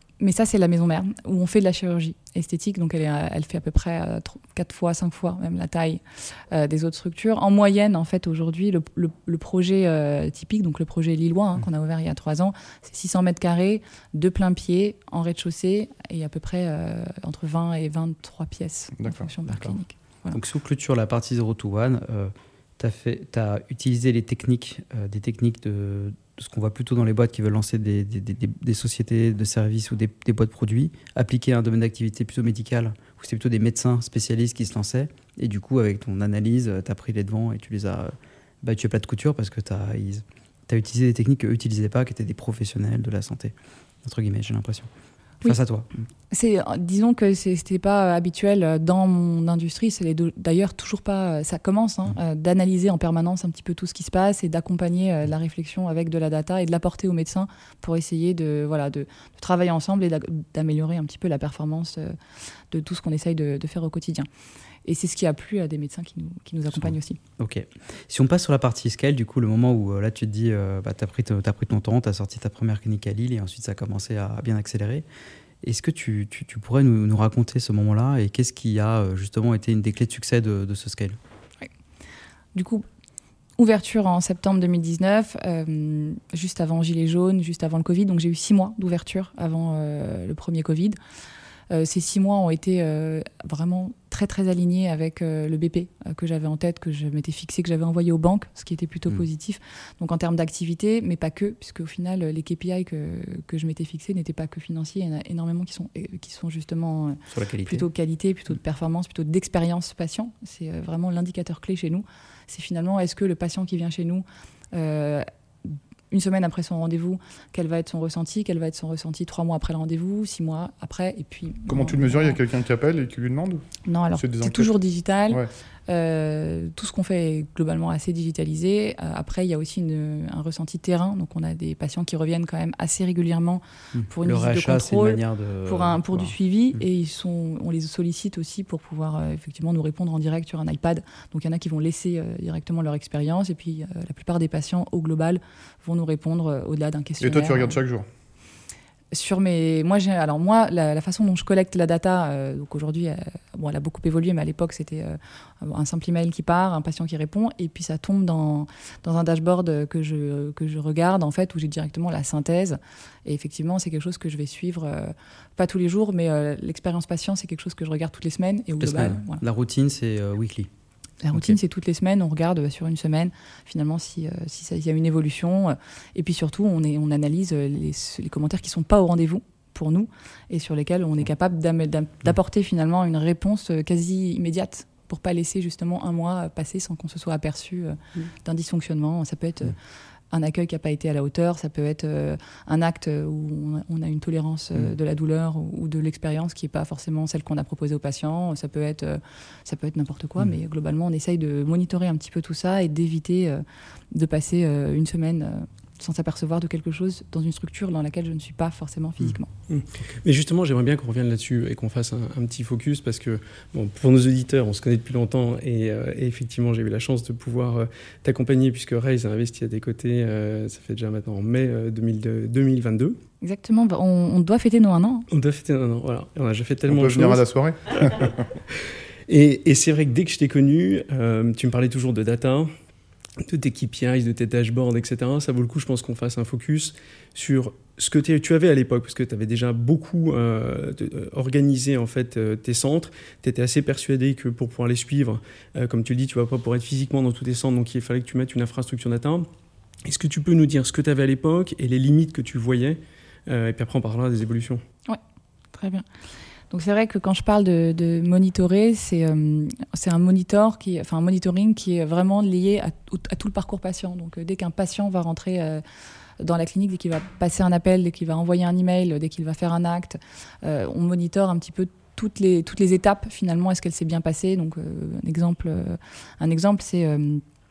Mais ça, c'est la maison mère, où on fait de la chirurgie esthétique. Donc, elle, est, elle fait à peu près 4 euh, fois, 5 fois même la taille euh, des autres structures. En moyenne, en fait, aujourd'hui, le, projet euh, typique, donc le projet lillois, hein, mmh. qu'on a ouvert il y a 3 ans, c'est 600 mètres carrés, de plein pied, en rez-de-chaussée, et à peu près entre 20 et 23 pièces en fonction par clinique. Donc, sous clôture la partie 0 to 1, tu as, as, utilisé les techniques, des techniques de ce qu'on voit plutôt dans les boîtes qui veulent lancer des, sociétés de services ou des, boîtes produits, appliquer un domaine d'activité plutôt médical, où c'était plutôt des médecins spécialistes qui se lançaient. Et du coup, avec ton analyse, tu as pris les devants et tu les as battus à plat de couture parce que tu as, utilisé des techniques qu'eux n'utilisaient pas, qui étaient des professionnels de la santé, entre guillemets, j'ai l'impression face à toi c'est, disons que c'était pas habituel dans mon industrie. C'est d'ailleurs toujours pas. Ça commence hein, mm. euh, d'analyser en permanence un petit peu tout ce qui se passe et d'accompagner euh, la réflexion avec de la data et de l'apporter aux médecins pour essayer de voilà de, travailler ensemble et d'améliorer un petit peu la performance euh, de tout ce qu'on essaye de, faire au quotidien. Et c'est ce qui a plu à des médecins qui nous, qui nous accompagnent aussi. Ok. Si on passe sur la partie scale, du coup, le moment où là tu te dis, bah, tu as, pris as pris ton temps, tu as sorti ta première clinique à Lille et ensuite ça a commencé à bien accélérer. Est-ce que tu, tu, pourrais nous, nous, raconter ce moment-là et qu'est-ce qui a euh, justement été une des clés de succès de, de ce scale? Du coup, ouverture en septembre 2019, euh, juste avant Gilets jaunes, juste avant le Covid. Donc j'ai eu six mois d'ouverture avant euh, le premier Covid. Euh, ces six mois ont été euh, vraiment très très alignés avec euh, le BP que j'avais en tête, que je m'étais fixé, que j'avais envoyé aux banques, ce qui était plutôt mm. positif. Donc en termes d'activité, mais pas que, puisque au final les KPI que, que je m'étais fixé n'étaient pas que financiers. Il y en a énormément qui sont, qui sont justement plutôt qualité, plutôt de performance, plutôt d'expérience patient. C'est vraiment l'indicateur clé chez nous. C'est finalement est-ce que le patient qui vient chez nous une semaine après son rendez-vous, quel va être son ressenti, quel va être son ressenti trois mois après le rendez-vous, six mois après, et puis... Comment tu le mesures? Il y a quelqu'un qui appelle et qui lui demande Non, alors c'est toujours digital. Euh, tout ce qu'on fait est globalement assez digitalisé. Euh, après, il y a aussi un ressenti terrain. Donc, on a des patients qui reviennent quand même assez régulièrement hmm. pour une visite de contrôle, pour, un, pour du suivi. Hmm. Et ils sont, on les sollicite aussi pour pouvoir euh, effectivement nous répondre en direct sur un iPad. Donc, il y en a qui vont laisser directement leur expérience. Et puis, la plupart des patients, au global, vont nous répondre au-delà d'un questionnaire. Et toi, tu regardes chaque jour? Sur mes moi j'ai alors moi la, façon dont je collecte la data euh, donc aujourd'hui euh, bon elle a beaucoup évolué mais à l'époque c'était euh, un simple email qui part un patient qui répond et puis ça tombe dans dans un dashboard que je que je regarde en fait où j'ai directement la synthèse. Et effectivement c'est quelque chose que je vais suivre pas tous les jours mais l'expérience patient c'est quelque chose que je regarde toutes les semaines et au global, la routine c'est weekly la routine, c'est toutes les semaines, on regarde bah, sur une semaine, finalement, s'il si euh, y a une évolution. et puis surtout, on, est, on analyse euh, les, les commentaires qui ne sont pas au rendez-vous pour nous et sur lesquels on est capable d'apporter finalement une réponse euh, quasi immédiate pour pas laisser justement un mois passer sans qu'on se soit aperçu d'un dysfonctionnement. Ça peut être un accueil qui n'a pas été à la hauteur, ça peut être euh, un acte où on a une tolérance euh, mm. de la douleur ou, de l'expérience qui n'est pas forcément celle qu'on a proposée au patient, ça peut être, euh, ça peut être n'importe quoi, mm. mais globalement on essaye de monitorer un petit peu tout ça et d'éviter de passer une semaine sans s'apercevoir de quelque chose dans une structure dans laquelle je ne suis pas forcément physiquement. Mmh. Mmh. Mais justement, j'aimerais bien qu'on revienne là-dessus et qu'on fasse un, petit focus parce que bon, pour nos auditeurs, on se connaît depuis longtemps et, euh, effectivement, j'ai eu la chance de pouvoir euh, t'accompagner puisque Raise a investi à tes côtés, euh, ça fait déjà maintenant en mai 2022. Exactement, bah, on, doit fêter nos un an. On doit fêter nos un an, voilà. on a déjà fait tellement de choses. venir à la soirée Et, et c'est vrai que dès que je t'ai connu, tu me parlais toujours de data, de tes KPIs, de tes dashboards, etc. Ça vaut le coup, je pense, qu'on fasse un focus sur ce que tu avais à l'époque, parce que tu avais déjà beaucoup euh, euh, organisé en fait euh, tes centres. Tu étais assez persuadé que pour pouvoir les suivre, comme tu le dis, tu vas pas pouvoir être physiquement dans tous tes centres, donc il fallait que tu mettes une infrastructure data. Est-ce que tu peux nous dire ce que tu avais à l'époque et les limites que tu voyais Et puis après, on parlera des évolutions. Oui, très bien. Donc c'est vrai que quand je parle de, monitorer, c'est euh, c'est un monitor qui, enfin un monitoring qui est vraiment lié à, tout le parcours patient. Donc euh, dès qu'un patient va rentrer euh, dans la clinique, dès qu'il va passer un appel, dès qu'il va envoyer un email, dès qu'il va faire un acte, on monitore un petit peu toutes les toutes les étapes finalement. Est-ce qu'elle s'est bien passée Donc un exemple, un exemple c'est